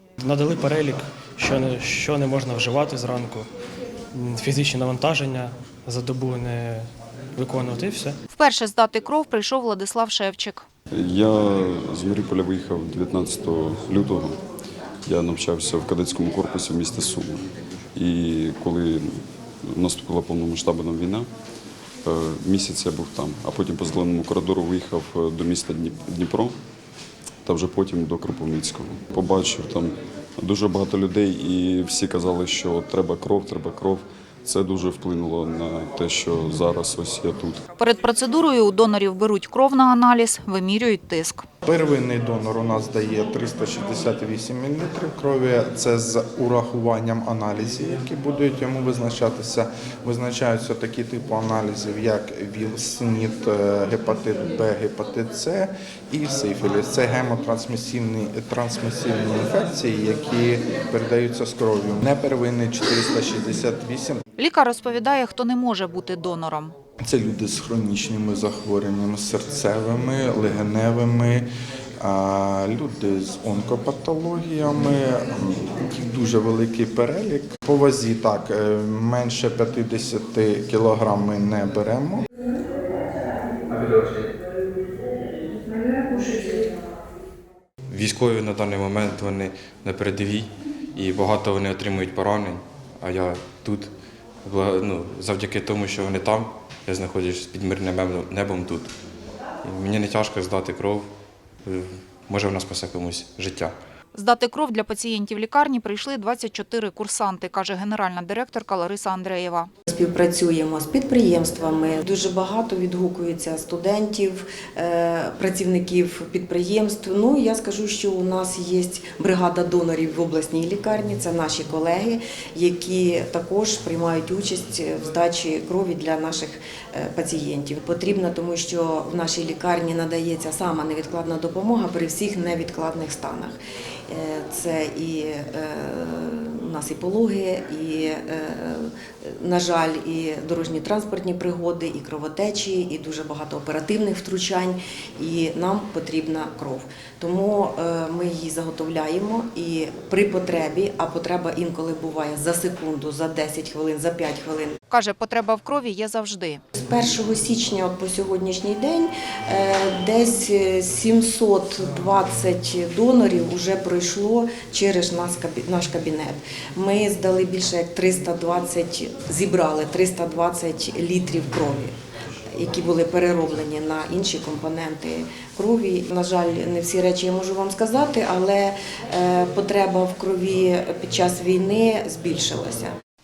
Надали перелік, що не, що не можна вживати зранку, фізичні навантаження за добу не виконувати і все. Вперше здати кров прийшов Владислав Шевчик. Я з Маріуполя виїхав 19 лютого. Я навчався в кадетському корпусі в місті Суми. І коли наступила повномасштабна війна, е, місяць я був там, а потім по зеленому коридору виїхав е, до міста Дніпро та вже потім до Кропивницького. Побачив там дуже багато людей, і всі казали, що треба кров, треба кров. Це дуже вплинуло на те, що зараз ось я тут. Перед процедурою у донорів беруть кров на аналіз, вимірюють тиск. Первинний донор у нас дає 368 мл крові. Це з урахуванням аналізів, які будуть йому визначатися. Визначаються такі типи аналізів, як ВІЛ, СНІД, е, гепатит Б, гепатит С і сифіліс. Це гемотрансмісивні трансмісивні інфекції, які передаються з кров'ю. Непервинний 468 Лікар розповідає, хто не може бути донором. Це люди з хронічними захворюваннями, серцевими, легеневими, люди з онкопатологіями. Дуже великий перелік. По вазі так, е, менше 50 кг ми не беремо. Військові на даний момент вони на передовій і багато вони отримують поранень. А я тут ну, завдяки тому, що вони там, я знаходжусь під мирним небом- тут. І мені не тяжко здати кров. може Може, вона спасе комусь життя. Здати кров для пацієнтів лікарні прийшли 24 курсанти, каже генеральна директорка Лариса Андреєва. Співпрацюємо з підприємствами. Дуже багато відгукується студентів, е, працівників підприємств. Ну я скажу, що у нас є бригада донорів в обласній лікарні. Це наші колеги, які також приймають участь в здачі крові для наших е, пацієнтів. Потрібно, тому що в нашій лікарні надається сама невідкладна допомога при всіх невідкладних станах. Е, Це і е, нас і пологи, і, е, на жаль, і дорожні транспортні пригоди, і кровотечі, і дуже багато оперативних втручань. І нам потрібна кров. Тому е, ми її заготовляємо і при потребі, а потреба інколи буває за секунду, за 10 хвилин, за 5 хвилин. Каже, потреба в крові є завжди. З 1 січня от по сьогоднішній день е, десь е, 720 донорів вже пройшло через наш кабінет. Ми здали більше як 320, зібрали 320 літрів крові. Які були перероблені на інші компоненти крові. На жаль, не всі речі я можу вам сказати, але е, потреба в крові під час війни збільшилася.